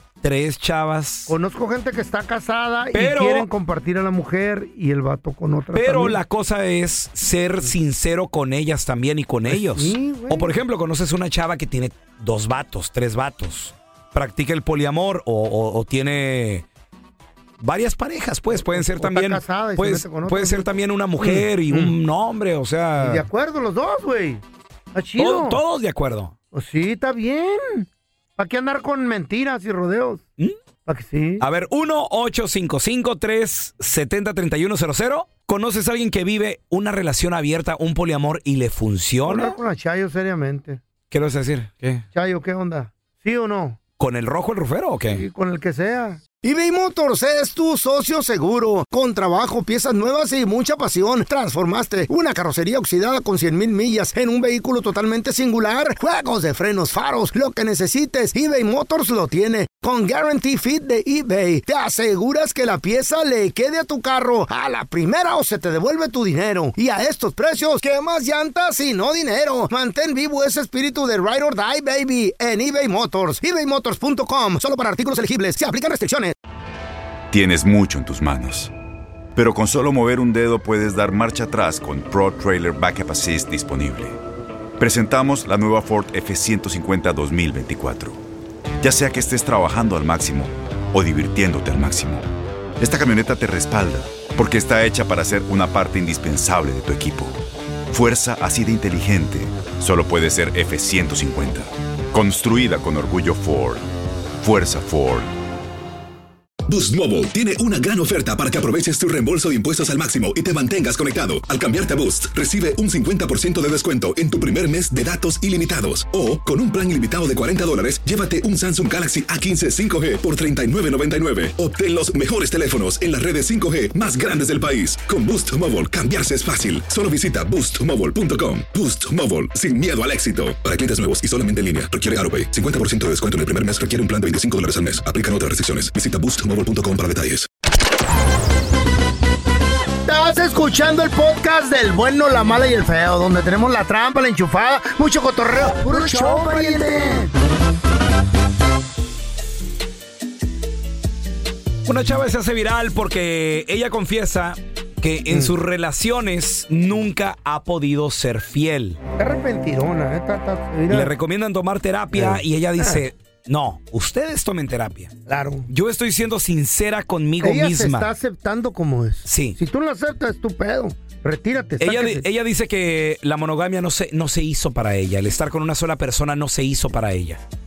tres chavas. Conozco gente que está casada Pero- y quieren compartir a la mujer y el vato con otra. Pero también. la cosa es ser sincero con ellas también y con ellos. sí, güey. o por ejemplo, conoces una chava que tiene dos vatos, tres vatos. Practica el poliamor o, o- o tiene varias parejas, pues. Pueden ser está también. casada y se pues, mete con otra, puede ser güey. también una mujer y Mm. un hombre, o sea. De acuerdo, los dos, güey. Está chido. todo- todos de acuerdo. Pues sí, está bien. ¿Para qué andar con mentiras y rodeos? ¿Mm? ¿Para que sí? A ver, 1-855-370-3100. ¿Conoces a alguien que vive una relación abierta, un poliamor y le funciona? Hablar con la Chayo seriamente. ¿Qué le vas a decir? ¿Qué? Chayo, ¿qué onda? ¿Sí o no? ¿Con el rojo el rufero o qué? Con el que sea. eBay Motors es tu socio seguro. Con trabajo, piezas nuevas y mucha pasión, transformaste una carrocería oxidada con 100 mil millas en un vehículo totalmente singular. Juegos de frenos, faros, lo que necesites, eBay Motors lo tiene. Con Guarantee Fit de eBay, te aseguras que la pieza le quede a tu carro a la primera o se te devuelve tu dinero. Y a estos precios, ¿qué más llantas y no dinero? Mantén vivo ese espíritu de Ride or Die, baby, en eBay Motors. ebaymotors.com, solo para artículos elegibles. Se aplican restricciones. Tienes mucho en tus manos. Pero con solo mover un dedo puedes dar marcha atrás con Pro Trailer Backup Assist disponible. Presentamos la nueva Ford F150 2024. Ya sea que estés trabajando al máximo o divirtiéndote al máximo, esta camioneta te respalda porque está hecha para ser una parte indispensable de tu equipo. Fuerza así de inteligente solo puede ser F150. Construida con orgullo Ford. Fuerza Ford. Boost Mobile tiene una gran oferta para que aproveches tu reembolso de impuestos al máximo y te mantengas conectado. Al cambiarte a Boost, recibe un 50% de descuento en tu primer mes de datos ilimitados. O, con un plan ilimitado de 40 dólares, llévate un Samsung Galaxy A15 5G por 39.99. Obtén los mejores teléfonos en las redes 5G más grandes del país. Con Boost Mobile, cambiarse es fácil. Solo visita boostmobile.com. Boost Mobile, sin miedo al éxito. Para clientes nuevos y solamente en línea, requiere AroPay. 50% de descuento en el primer mes requiere un plan de 25 dólares al mes. Aplican otras restricciones. Visita boostmobile.com para detalles. Estás escuchando el podcast del bueno, la mala y el feo, donde tenemos la trampa, la enchufada, mucho cotorreo. ¡Puro show, pariente! Una chava se hace viral porque ella confiesa que Mm. en sus relaciones nunca ha podido ser fiel. Está arrepentirona. eh, está- está- mira. Eh. Le recomiendan tomar terapia Sí. y ella dice, no, ustedes tomen terapia. Claro. Yo estoy siendo sincera conmigo ella se misma. está aceptando como es. Sí. Si tú no la aceptas, es tu pedo. Retírate. Ella, di- sáquese. ella dice que la monogamia no se, no se hizo para ella, el estar con una sola persona no se hizo para ella.